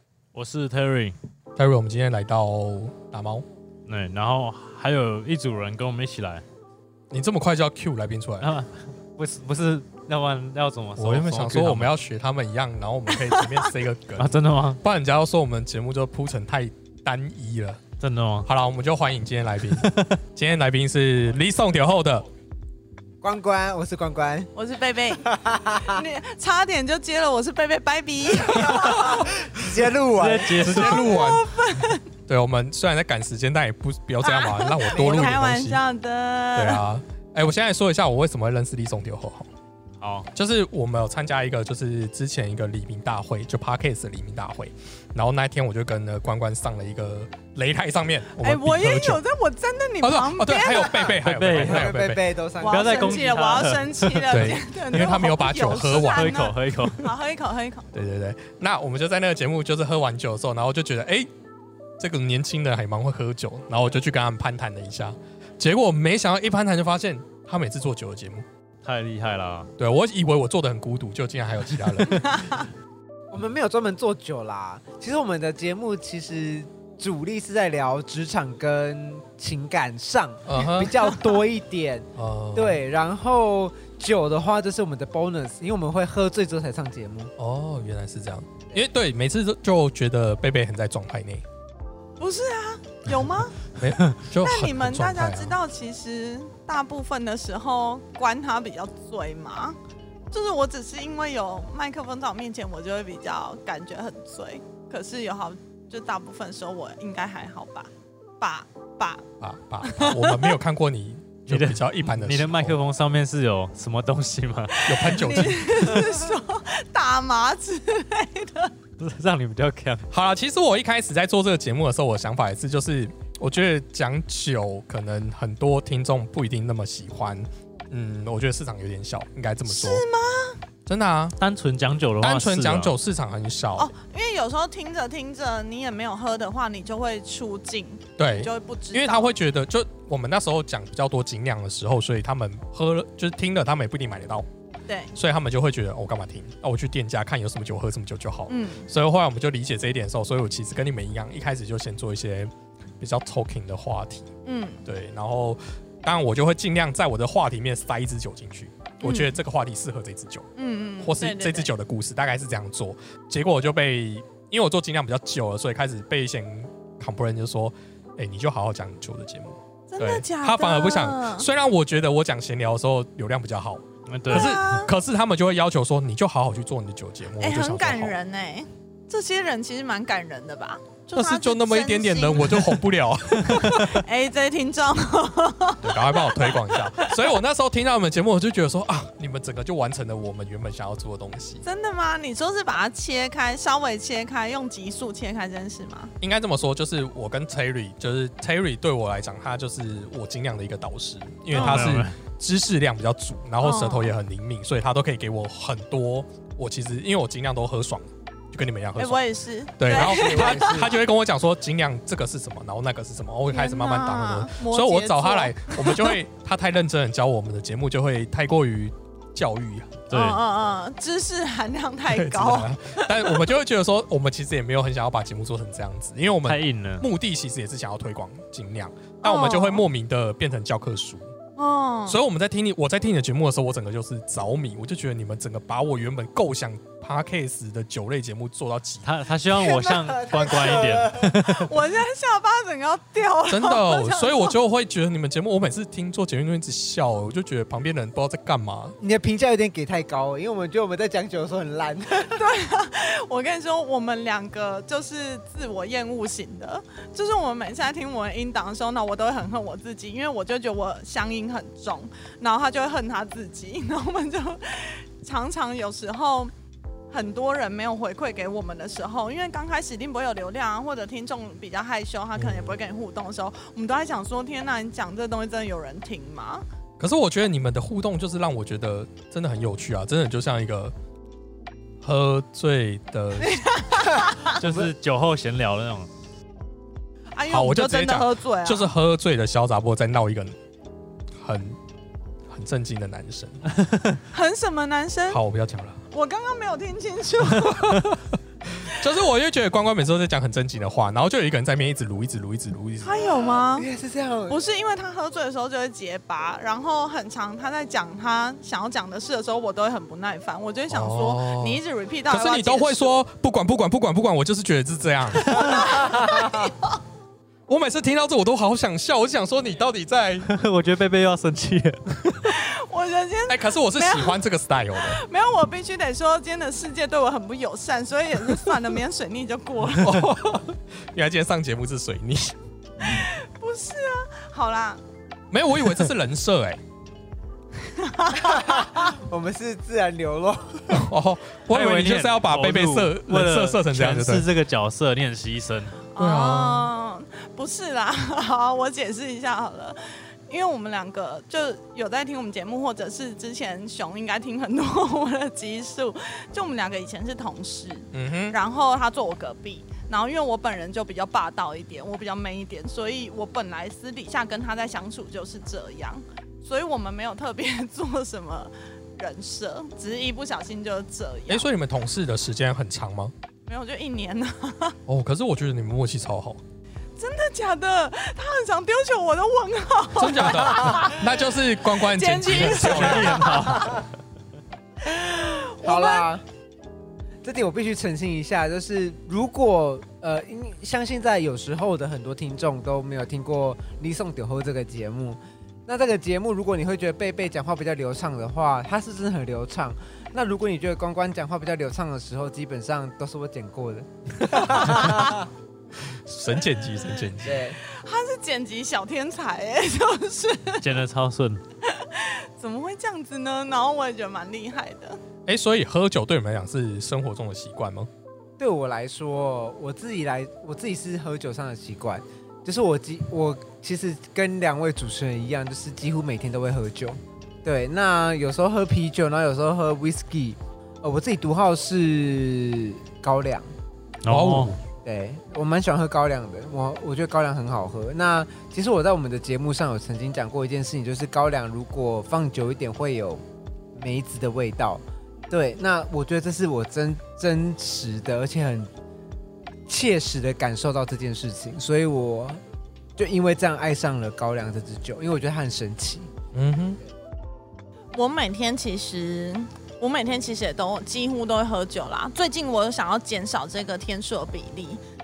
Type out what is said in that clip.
我是 Terry，待会我们今天来到打猫，对，然后还有一组人跟我们一起来，你这么快就要 Q 来宾出来？那么不是不是，要不然要怎么说？我原本想说我们要要学他们一样，然后我们可以前面塞个梗啊，，真的吗？不然人家要说我们节目就铺陈太单一了。真的吗？好了，我们就欢迎今天来宾。今天来宾是离送酒后的，关关，我是关关。 我是贝贝， 你差点就接了，我是贝贝，拜比。直接录完，接直接录啊完。对，我们虽然在赶时间，但也不不要这样嘛，让我多录一点开东玩西。笑的。对，啊，哎，我现在说一下我为什么会认识李送酒后好了。好，就是我们有参加一个，就是之前一个黎明大会，就 Parkes 黎明大会，然后那一天我就跟呃关关上了一个擂台上面，我哎、们我一起也喝酒有，在，我站在你哦对旁哦对，边。啊还有贝贝，还有贝贝，贝贝 还有贝贝贝，贝都上我不要要再生攻气击了，他我要了生气了。对真的因为他没有把酒喝完喝一口，。喝一口，好，喝一口，喝一口。对对对。那我们就在那个节目，就是喝完酒的时候，然后就觉得，哎，这个年轻人还蛮会喝酒，然后我就去跟他们攀谈了一下，结果没想到一攀谈就发现他每次做酒的节目，太厉害了！，对我以为我做的很孤独，就竟然还有其他人，我们没有专门做酒啦。其实我们的节目其实主力是在聊职场跟情感上嗯比哼，较多一点。 呃，对，然后酒的话，这是我们的 bonus，因为我们会喝醉之后才上节目。哦，原来是这样，因为对每次都就觉得贝贝很在状态内。不是啊，有吗？就那很你们很大状态家啊知道，其实大部分的时候关他比较醉吗？就是我只是因为有麦克风在我面前，我就会比较感觉很醉。可是有好，就大部分时候我应该还好吧，吧 吧。吧吧，吧啊我们没有看过你就你的比较一般的你时的候麦克风上面是有什么东西吗？ 有喷酒精。是说打麻子，让你比较强， 好了，其实我一开始在做这个节目的时候，我想法也是，就是我觉得讲酒可能很多听众不一定那么喜欢，嗯，我觉得市场有点小，应该这么说。是吗？真的啊，单纯讲酒的话，单纯是啊讲酒市场很小，哦，因为有时候听着听着你也没有喝的话，你就会出镜，对你就，会不知道。因为他会觉得，就我们那时候讲比较多精酿的时候，所以他们喝了就是听了，他们也不一定买得到，对，所以他们就会觉得，哦我、干嘛听？那、我去店家看有什么酒喝什么酒就好了。嗯，所以后来我们就理解这一点的时候，所以我其实跟你们一样，一开始就先做一些比较 talking 的话题，嗯，对，然后当然我就会尽量在我的话题里面塞一支酒进去，我觉得这个话题适合这支酒，嗯嗯，或是对对这支对酒的故事，大概是这样做。结果我就被，因为我做精酿比较久了，所以开始被一些 complain 就说，哎、你就好好讲酒的节目。真对的假的？他反而不想，虽然我觉得我讲闲聊的时候流量比较好，嗯可对，是、啊可是他们就会要求说，你就好好去做你的酒节目。我就哎、想很说哦感好人哎、这些人其实蛮感人的吧？但他是就那么一点点人，真心我就红不了。 哎、这些听众，对，赶快帮我推广一下。所以我那时候听到你们节目，我就觉得说啊，你们整个就完成了我们原本想要做的东西。真的吗？你说是把它切开，稍微切开，用级数切开这件事吗？应该这么说，就是我跟 Terry，就是 Terry 对我来讲，他就是我精酿的一个导师，因为他没有没是有知识量比较足，然后哦舌头也很灵敏，所以他都可以给我很多。我其实因为我精酿都喝爽，就跟你们一样喝哎、爽。我也是。对，然后对他我也是他就会跟我讲说，精酿这个是什么，然后那个是什么，我会开始慢慢打很多摩羯座所以我找他来，我们就会 他太认真的教我们的节目，就会太过于教育啊，对嗯嗯嗯，知识含量太对高。知道吗但我们就会觉得说，我们其实也没有很想要把节目做成这样子，因为我太们硬了，目的其实也是想要推广精酿，但我们就会莫名的变成教科书。哦，所以我们在听你我在听你的节目的时候，我整个就是着迷，我就觉得你们整个把我原本构想 podcast 的酒类节目做到极致。他他希望我像关关 一点，我现在下巴整个要掉了，真的我哦、想所以我就会觉得你们节目，我每次听做节目都一直笑，我就觉得旁边的人不知道在干嘛。 你的评价有点给太高，因为我们觉得我们在讲酒的时候很烂。 我跟你说，我们两个就是自我厌恶型的，就是我们每次在听我们音档的时候呢，我都会很恨我自己，因为我就觉得我乡音很重，然后他就会恨他自己， 然后我们就常常有时候。很多人没有回馈给我们的时候，因为刚开始一定不会有流量啊，或者听众比较害羞，他可能也不会跟你互动的时候，我们都在想说：天呐，你讲这东西真的有人听吗？可是我觉得你们的互动就是让我觉得真的很有趣啊，真的就像一个喝醉 的，就是酒后闲聊的那种。 啊，因为好我我们就就直接真的讲喝醉啊，就是喝醉的小杂货在闹一个很很震惊的男生。很什么男生，好，我不要讲了。我刚刚没有听清楚。 就是我就觉得关关每次都在讲很正经的话，然后就有一个人在那边一直撸，一直撸，一直撸，一直撸。他有吗？原来是这样，不是，因为他喝醉的时候就会结巴，然后很长。他在讲他想要讲的事的时候，我都会很不耐烦，我就会想说，哦你一直 repeat 到可底要不要是结束，你都会说不管不管不管不管，我就是觉得是这样。我每次听到这，我都好想笑。我就想说，你到底在……我觉得贝贝又要生气了。 我觉得今天哎、可是我是喜欢这个 style 的。没有，我必须得说，今天的世界对我很不友善，所以也是算了，明天水逆就过了。 原来今天上节目是水逆，不是啊，好啦，没有，我以为这是人设哎、我们是自然流露，哦，我以为你就是要把贝贝设为人设了设成这样就对诠释了。这个角色，你很牺牲。对啊哦，不是啦，好，我解释一下好了。因为我们两个就有在听我们节目，或者是之前熊应该听很多我的集数。就我们两个以前是同事，嗯哼，然后他坐我隔壁，然后因为我本人就比较霸道一点，我比较 man 一点，所以我本来私底下跟他在相处就是这样，所以我们没有特别做什么人设，只是一不小心就是这样。哎、所以你们同事的时间很长吗？没有就一年呢， 哦，可是我觉得你们默契超好，真的假的？他很想丢球我的问号，真假的？ 那就是关关剪辑很剪漂亮。好啦，这点我必须澄清一下，就是如果呃，因像现在有时候的很多听众都没有听过《离送酒后》这个节目，那这个节目如果你会觉得贝贝讲话比较流畅的话，它是真的很流畅。那如果你觉得关关讲话比较流畅的时候，基本上都是我剪过的。神剪辑，神剪辑。对，他是剪辑小天才哎、就是剪的超顺，怎么会这样子呢？然后我也觉得蛮厉害的，哎、所以喝酒对你们来讲是生活中的习惯吗？对我来说，我自己来，我自己是喝酒上的习惯，就是我几我其实跟两位主持人一样，就是几乎每天都会喝酒。对，那有时候喝啤酒，然后有时候喝 whisky。呃，我自己独号是高粱， 哦哦，对我蛮喜欢喝高粱的，我我觉得高粱很好喝。那其实我在我们的节目上有曾经讲过一件事情，就是高粱如果放久一点会有梅子的味道。对，那我觉得这是我真真实的，而且很切实的感受到这件事情，所以我就因为这样爱上了高粱这支酒，因为我觉得它很神奇。嗯哼，我每天其实，我每天其实也都几乎都会喝酒啦。最近我想要减少这个天数的比例，